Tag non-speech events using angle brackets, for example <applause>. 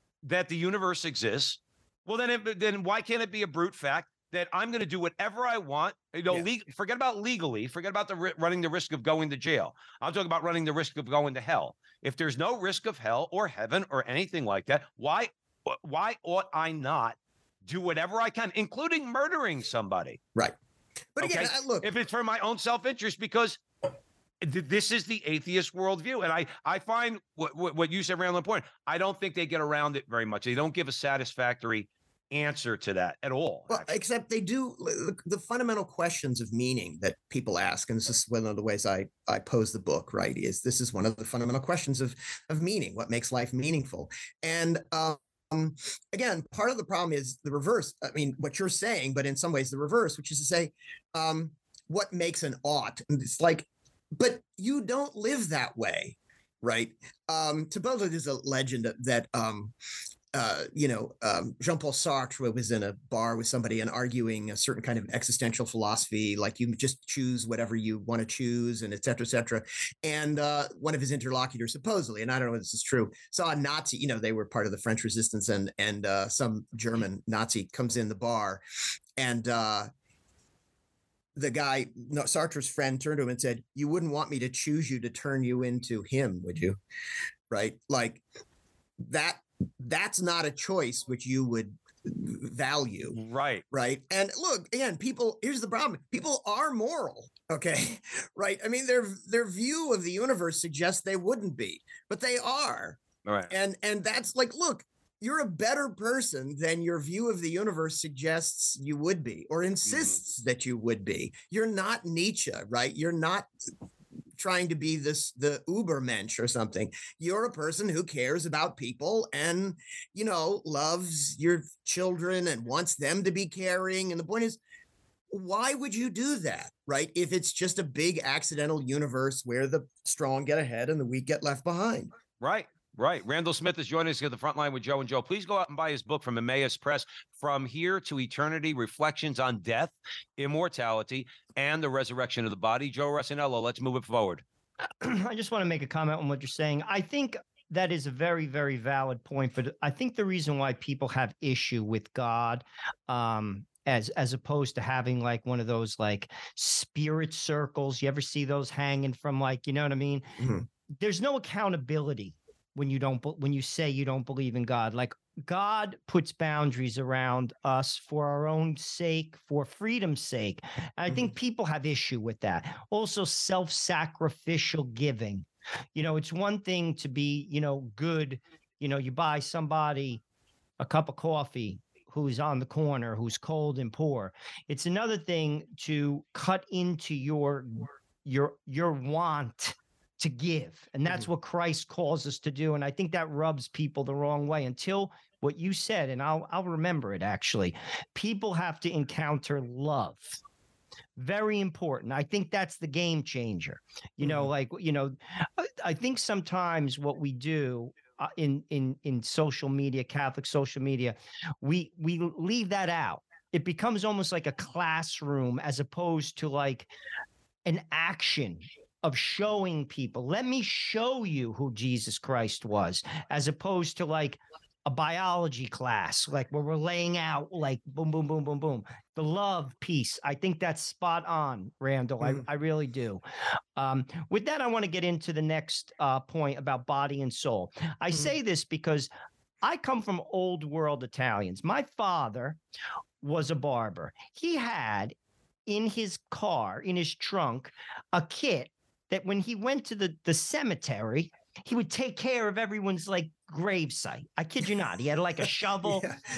that the universe exists, well, then it, then why can't it be a brute fact that I'm going to do whatever I want. You know, yeah. le- forget about legally, forget about the ri- running the risk of going to jail. I'm talking about running the risk of going to hell. If there's no risk of hell or heaven or anything like that, why why ought I not do whatever I can, including murdering somebody? Right. But okay? again, look, if it's for my own self-interest, because this is the atheist worldview, and I I find what what you said, Randall, important. I don't think they get around it very much. They don't give a satisfactory answer to that at all. Well, actually. except they do the fundamental questions of meaning that people ask, and this is one of the ways I I pose the book. Right, is this is one of the fundamental questions of of meaning? What makes life meaningful? And um, again, part of the problem is the reverse. I mean, what you're saying, but in some ways the reverse, which is to say, um, what makes an ought? And it's like, but you don't live that way right? Um, supposedly there's a legend that um, uh, you know, um, Jean Paul Sartre was in a bar with somebody and arguing a certain kind of existential philosophy, like you just choose whatever you want to choose, and et cetera, et cetera. And uh, one of his interlocutors, supposedly, and I don't know if this is true, saw a Nazi. You know, they were part of the French Resistance, and and uh, some German Nazi comes in the bar, and uh, the guy, no, Sartre's friend, turned to him and said, "You wouldn't want me to choose you to turn you into him, would you?" Right, like that that's not a choice which you would value. Right. Right. And look, again, people, here's the problem. People are moral. <laughs> Okay. Right. I mean, their their view of the universe suggests they wouldn't be, but they are. Right. And and that's like, look, you're a better person than your view of the universe suggests you would be or mm-hmm. insists mm-hmm. that you would be. You're not Nietzsche, right? You're not trying to be this the ubermensch or something you're a person who cares about people and you know loves your children and wants them to be caring and the point is why would you do that? Right? If it's just a big accidental universe where the strong get ahead and the weak get left behind. Right. Right. Randall Smith is joining us at the front line with Joe and Joe. Please go out and buy his book from Emmaus Press, From Here to Eternity Reflections on Death, Immortality, and the Resurrection of the Body. Joe Resinello, let's move it forward. <clears throat> I just want to make a comment on what you're saying. I think that is a very, very valid point. But I think the reason why people have issue with God, um, as as opposed to having like one of those like spirit circles, you ever see those hanging from like, you know what I mean? Mm-hmm. There's no accountability when you don't when you say you don't believe in God. Like God puts boundaries around us for our own sake, for freedom's sake. I think mm-hmm. people have issue with that. Also, self-sacrificial giving. You know, it's one thing to be, you know, good. You know, you buy somebody a cup of coffee who's on the corner, who's cold and poor. It's another thing to cut into your your your want to give. And that's mm-hmm. what Christ calls us to do. And I think that rubs people the wrong way until what you said, and I'll I'll remember it actually. People have to encounter love. Very important. I think that's the game changer. You mm-hmm. know, like you know, I think sometimes what we do uh, in in in social media, Catholic social media, we we leave that out. It becomes almost like a classroom as opposed to like an action of showing people, let me show you who Jesus Christ was, as opposed to like a biology class, like where we're laying out like boom, boom, boom, boom, boom. The love piece. I think that's spot on, Randall. Mm. I, I really do. Um, with that, I want to get into the next uh, point about body and soul. I mm. say this because I come from old world Italians. My father was a barber. He had in his car, in his trunk, a kit that when he went to the, the cemetery, he would take care of everyone's like gravesite. I kid you not. He had like a <laughs> shovel, yeah.